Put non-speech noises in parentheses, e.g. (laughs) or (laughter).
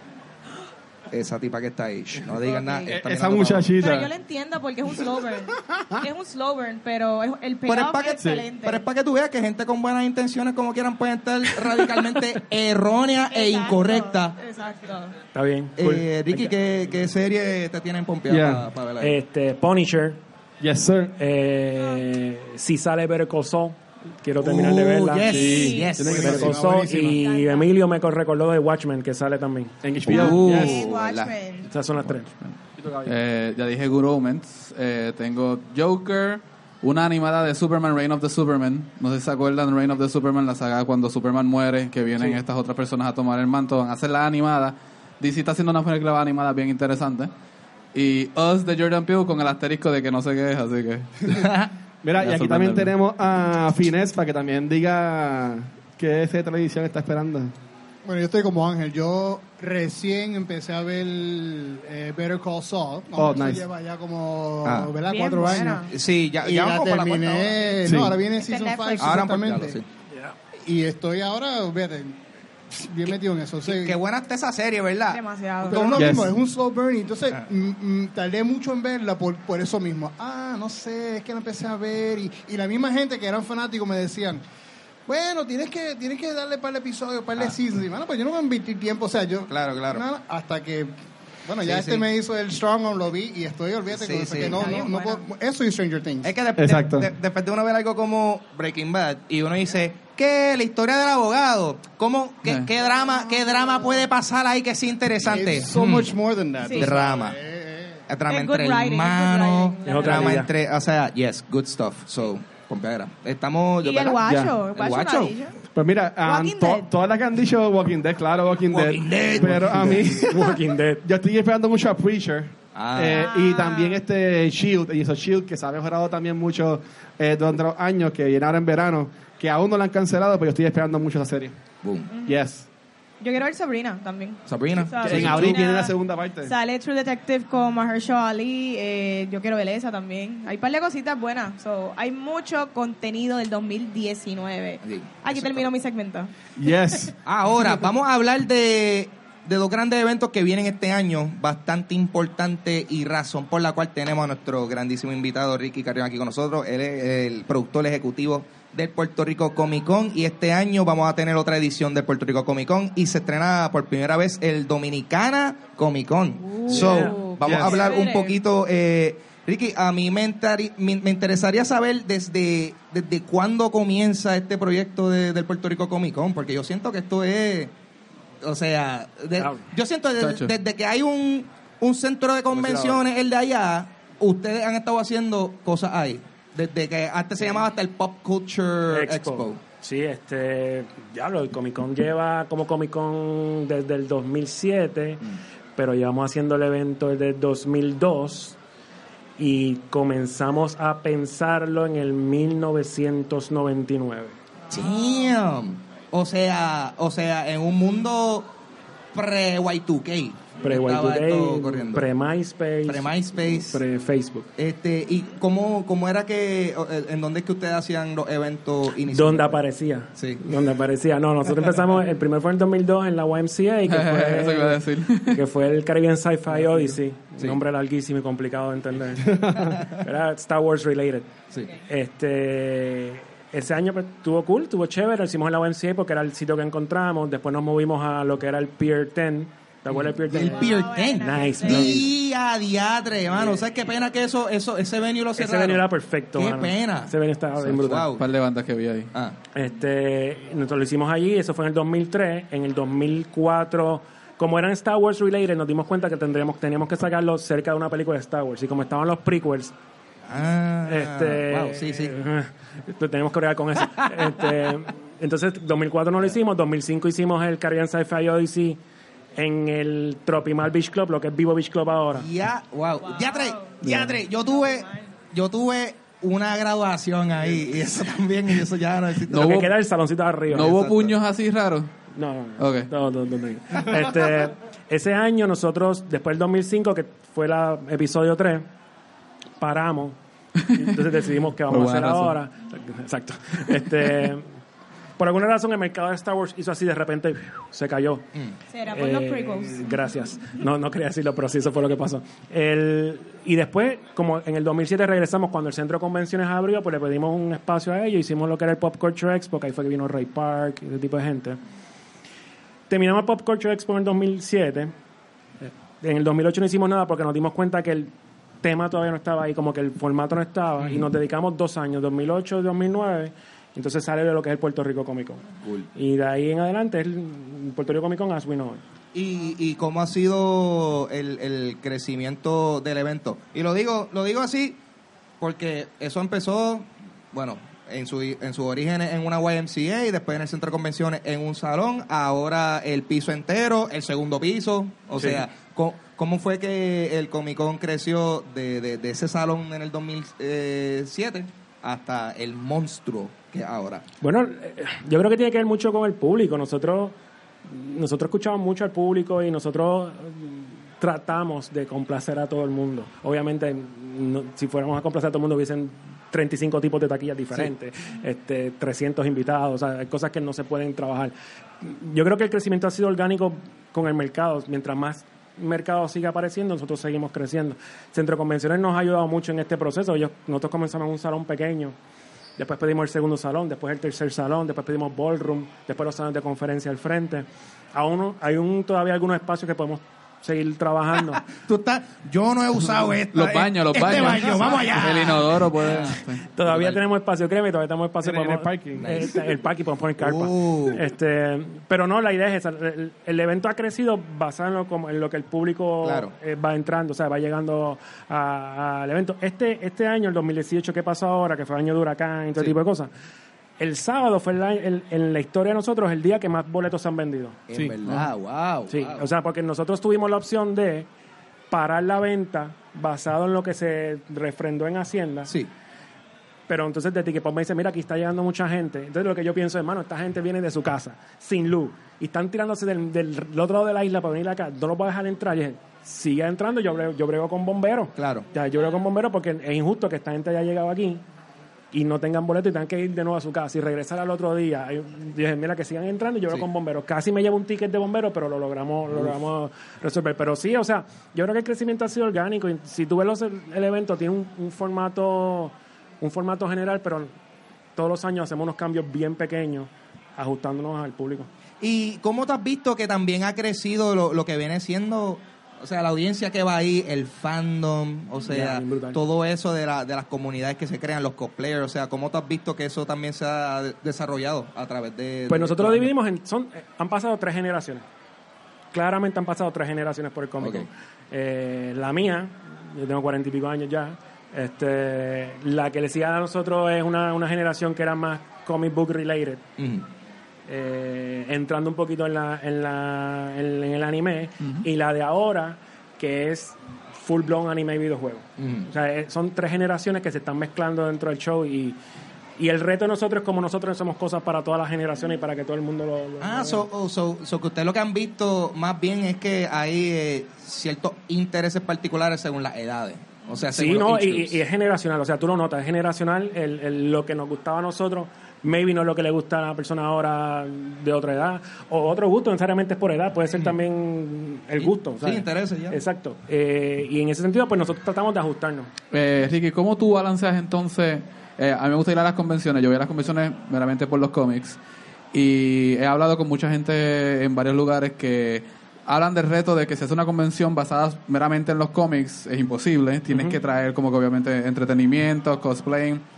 Esa tipa que está ahí, shh, no digan nada. Eh, Esa para abajo. Pero yo muchachita. lo entiendo porque es un slow burn. es un slow burn, pero es- el Pero es para es que, excelente. pero es para que tú veas que gente con buenas intenciones, como quieran, pueden estar radicalmente (laughs) errónea e Exacto, incorrecta. Exacto. Está bien. cool. Eh, Ricky, ¿qué, ¿qué serie te tienen pompeada Yeah. para verla? ahí? Este, Punisher. Yes, sir. Eh, si sale Better Call Saul, quiero terminar de Uh, verla. yes, Sí. yes. Tiene que. Y Emilio me recordó de Watchmen, que sale también. En HBO. Uh, yes. Watchmen. Esas son las tres. Eh, ya dije Good Omens. Eh, tengo Joker, una animada de Superman, Reign of the Superman. No sé si se acuerdan de Reign of the Superman, la saga cuando Superman muere, que vienen estas otras personas a tomar el manto, van a hacer la animada. DC está haciendo una película animada bien interesante. Y Us de Jordan Peele con el asterisco de que no sé qué es, así que... (laughs) Mira, y aquí también tenemos a Finés para que también diga qué de televisión está esperando. Bueno, yo estoy como Ángel. Yo recién empecé a ver eh, Better Call Saul. Oh, nice. lleva ya como Ah. ¿verdad? Bien cuatro años. Sí, ya, y ya la terminé. Sí. No, ahora viene Está en Season 5, Netflix. Ahora sí. Y estoy ahora, fíjate, bien metido en eso. O sea, Qué buena está esa serie, ¿verdad? Demasiado. Pero es lo Yes. mismo, es un slow burn. y Entonces, Ah. mm, mm, tardé mucho en verla por, por eso mismo. Ah, no sé, es que la empecé a ver. Y, y la misma gente que eran fanáticos me decían, bueno, tienes que, tienes que darle para el episodio, para el season. Y, mano, pues yo no voy a invertir tiempo. O sea, yo. Ah. Claro, claro. nada, hasta que. Bueno, ya Sí, este sí. me hizo el Strong lo vi y estoy, olvídate, Sí, con eso, sí. que no, no, no puedo- Eso y Stranger Things. Es que de- de- Exacto. de- después de uno ver algo como Breaking Bad y uno dice, ¿qué? La historia del abogado. ¿Cómo? ¿Qué, Eh. qué drama qué drama puede pasar ahí que sea interesante? It's so much more than that. Sí. Drama. eh, eh. El drama Es entre es hermanos. Es drama liga. entre, o sea, yes, good stuff. So, pompeadera. Estamos, yo, Y el guacho. El guacho. no. Pues mira, um, to- todas las que han dicho Walking Dead, claro, Walking, Walking Dead, Pero a mí, (laughs) Walking Dead. yo estoy esperando mucho a Preacher. Ah. Eh, y también este Shield, y eso Shield, que se ha mejorado también mucho eh, durante los años, que viene ahora en verano, que aún no la han cancelado, pero yo estoy esperando mucho esa serie. Boom. Yes. Yo quiero ver Sabrina también. Sabrina. En abril viene la segunda parte. Sale True Detective con Mahershala Ali. eh, yo quiero ver esa también. Hay un par de cositas buenas. So, hay mucho contenido del 2019. Sí, Aquí termino mi segmento. Yes. (laughs) Ahora, vamos a hablar de de dos grandes eventos que vienen este año, bastante importante y razón por la cual tenemos a nuestro grandísimo invitado Ricky Carrión aquí con nosotros. Él es el productor ejecutivo del Puerto Rico Comic Con y este año vamos a tener otra edición del Puerto Rico Comic Con y se estrena por primera vez el Dominicana Comic Con. so, Yeah. vamos Yes. a hablar un poquito, eh, Ricky, a mí me, me- me interesaría saber desde, desde cuándo comienza este proyecto de- del Puerto Rico Comic Con, porque yo siento que esto es, o sea, de- yo siento desde, desde que hay un, un centro de convenciones, el de allá, ustedes han estado haciendo cosas ahí. Desde que antes se llamaba hasta el Pop Culture Expo. Sí, este, ya lo, el Comic Con lleva como Comic Con desde el 2007, Mm. pero llevamos haciendo el evento desde el 2002 y comenzamos a pensarlo en el 1999. Damn. O sea, o sea, en un mundo pre-Y2K. Pre estaba esto Y2K, corriendo. pre MySpace, Pre-MySpace. pre Facebook. Este, ¿Y cómo, cómo era que, eh, en dónde es que ustedes hacían los eventos iniciales? Donde aparecía. Sí. Donde aparecía. No, nosotros empezamos, el primero fue en 2002 en la YMCA, que (laughs) Eso iba a fue, decir. (laughs) que fue el Caribbean Sci-Fi Odyssey. Sí. Nombre larguísimo y complicado de entender. (laughs) Era Star Wars related. Sí. Este, ese año pues, estuvo cool, estuvo chévere, lo hicimos en la YMCA porque era el sitio que encontramos. Después nos movimos a lo que era el Pier 10. ¿Te acuerdas del Pier 10? El Pier 10. Nice, Día, diatre, mano. ¿Sabes qué pena que eso, eso, ese venue lo cerraron? Ese venue era perfecto, Qué mano. pena. Ese venue estaba bien brutal. Un par de bandas que vi ahí. Ah, Este, nosotros lo hicimos allí, eso fue en el 2003. En el 2004, como eran Star Wars related, nos dimos cuenta que tendríamos, teníamos que sacarlo cerca de una película de Star Wars. Y como estaban los prequels, ah, este, wow, sí, sí. (laughs) eh, pues tenemos que bregar con eso. (laughs) Este, entonces, 2004 no lo hicimos, 2005 hicimos el Caribbean Sci-Fi Odyssey en el Tropimal Beach Club, lo que es Vivo Beach Club ahora. Ya, wow. Diatre, diatre, yo tuve, yo tuve una graduación ahí y eso (laughs) también, y eso ya no existe. No lo que hubo- queda es el saloncito de arriba. ¿No hubo Exacto. puños así raros? No, no, no. Ok. No, no, no, no. Este, ese año nosotros, después del 2005, que fue el episodio 3, paramos. (laughs) Entonces decidimos qué vamos a hacer razón. ahora. Exacto. Este, por alguna razón el mercado de Star Wars hizo así de repente se cayó. Será por los Eh, prequels. Gracias. No, no quería decirlo, pero sí, eso fue lo que pasó. El, y después, como en el 2007 regresamos, cuando el centro de convenciones abrió, pues le pedimos un espacio a ellos, hicimos lo que era el Pop Culture Expo, que ahí fue que vino Ray Park y ese tipo de gente. Terminamos el Pop Culture Expo en el 2007. Eh, En el 2008 no hicimos nada porque nos dimos cuenta que el tema todavía no estaba ahí, como que el formato no estaba, y nos dedicamos dos años, 2008 y 2009. Entonces sale de lo que es el Puerto Rico Comic Con. Y de ahí en adelante es el Puerto Rico Comic Con as we know it. ¿Y, y cómo ha sido el, el crecimiento del evento? Y lo digo, lo digo así porque eso empezó, bueno, en su, en su origen en una YMCA y después en el centro de convenciones en un salón, ahora el piso entero, el segundo piso, o Sí. sea, ¿cómo, cómo fue que el Comic Con creció de, de, de ese salón en el 2007 hasta el monstruo que ahora? Bueno, eh, yo creo que tiene que ver mucho con el público. Nosotros, nosotros escuchamos mucho al público y nosotros mm, tratamos de complacer a todo el mundo. Obviamente, no- si fuéramos a complacer a todo el mundo, hubiesen 35 tipos de taquillas diferentes, este, 300 invitados, o sea, hay cosas que no se pueden trabajar. Yo creo que el crecimiento ha sido orgánico con el mercado. Mientras más mercado siga apareciendo, nosotros seguimos creciendo. Centro Convenciones nos ha ayudado mucho en este proceso. Ellos, nosotros comenzamos en un salón pequeño, después pedimos el segundo salón, después el tercer salón, después pedimos ballroom, después los salones de conferencia al frente. Aún hay un, todavía algunos espacios que podemos seguir trabajando. (laughs) Tú estás, yo no he usado esto. Los baños, los este baños. baño, vamos allá. El inodoro puede... (laughs) Todavía tenemos espacio, créeme, todavía tenemos espacio. En el- en el parking. eh, el parking, podemos poner carpa. Uh. Este, pero no, la idea es esa. El, el evento ha crecido basado en lo, como- en lo que el público Claro. eh, va entrando, o sea, va llegando a- al evento. Este, este año, el 2018, ¿qué pasó ahora? Que fue año de huracán y todo Sí. tipo de cosas. El sábado fue el en la historia de nosotros el día que más boletos se han vendido. En Sí. verdad, wow. Sí, wow. o sea, porque nosotros tuvimos la opción de parar la venta basado en lo que se refrendó en Hacienda. Sí. Pero entonces de Ticketpop me dice, mira, aquí está llegando mucha gente. Entonces lo que yo pienso, hermano, esta gente viene de su casa, sin luz, y están tirándose del, del otro lado de la isla para venir acá. No los voy a dejar entrar. Y dije, sigue entrando, yo brego, yo brego con bomberos. Claro. Ya, yo brego con bomberos porque es injusto que esta gente haya llegado aquí y no tengan boleto y tengan que ir de nuevo a su casa y regresar al otro día. Y dije, mira, que sigan entrando y yo Sí. con bomberos. Casi me llevo un ticket de bomberos, pero lo logramos, lo logramos resolver. Pero sí, o sea, yo creo que el crecimiento ha sido orgánico. Y si tú ves los- el evento, tiene un, un formato un formato general, pero todos los años hacemos unos cambios bien pequeños ajustándonos al público. ¿Y cómo te has visto que también ha crecido lo, lo que viene siendo, o sea, la audiencia que va ahí, el fandom, o sea, todo eso de, la, de las comunidades que se crean, los cosplayers, o sea, ¿cómo te has visto que eso también se ha de- desarrollado a través de... Pues de- nosotros lo dividimos en. Son, eh, han pasado tres generaciones. Claramente han pasado tres generaciones por el cómic. Eh, la mía, yo tengo cuarenta y pico años ya. Este, la que le sigue a nosotros es una, una generación que era más comic book related. Eh, entrando un poquito en, la, en, la, en, en el anime. Y la de ahora, que es full blown anime y videojuego. O sea, eh, son tres generaciones que se están mezclando dentro del show y, y el reto de nosotros es como nosotros hacemos cosas para todas las generaciones y para que todo el mundo lo... lo- Ah, lo so, oh, so, so que ustedes lo que han visto más bien es que hay eh, ciertos intereses particulares según las edades. O sea, Sí, según los no, y, y es generacional, o sea, tú lo notas, es generacional, el, el- lo que nos gustaba a nosotros, maybe no es lo que le gusta a la persona ahora de otra edad, o otro gusto, necesariamente es por edad, puede ser también el gusto. Sí, ¿sabes? intereses, ya. Exacto, Eh, y en ese sentido, pues nosotros tratamos de ajustarnos. Eh, Ricky, ¿cómo tú balanceas entonces? eh, a mí me gusta ir a las convenciones. Yo voy a las convenciones meramente por los cómics. Y he hablado con mucha gente en varios lugares que hablan del reto de que si hace una convención basada meramente en los cómics es imposible. Tienes que traer como que obviamente entretenimiento, cosplay.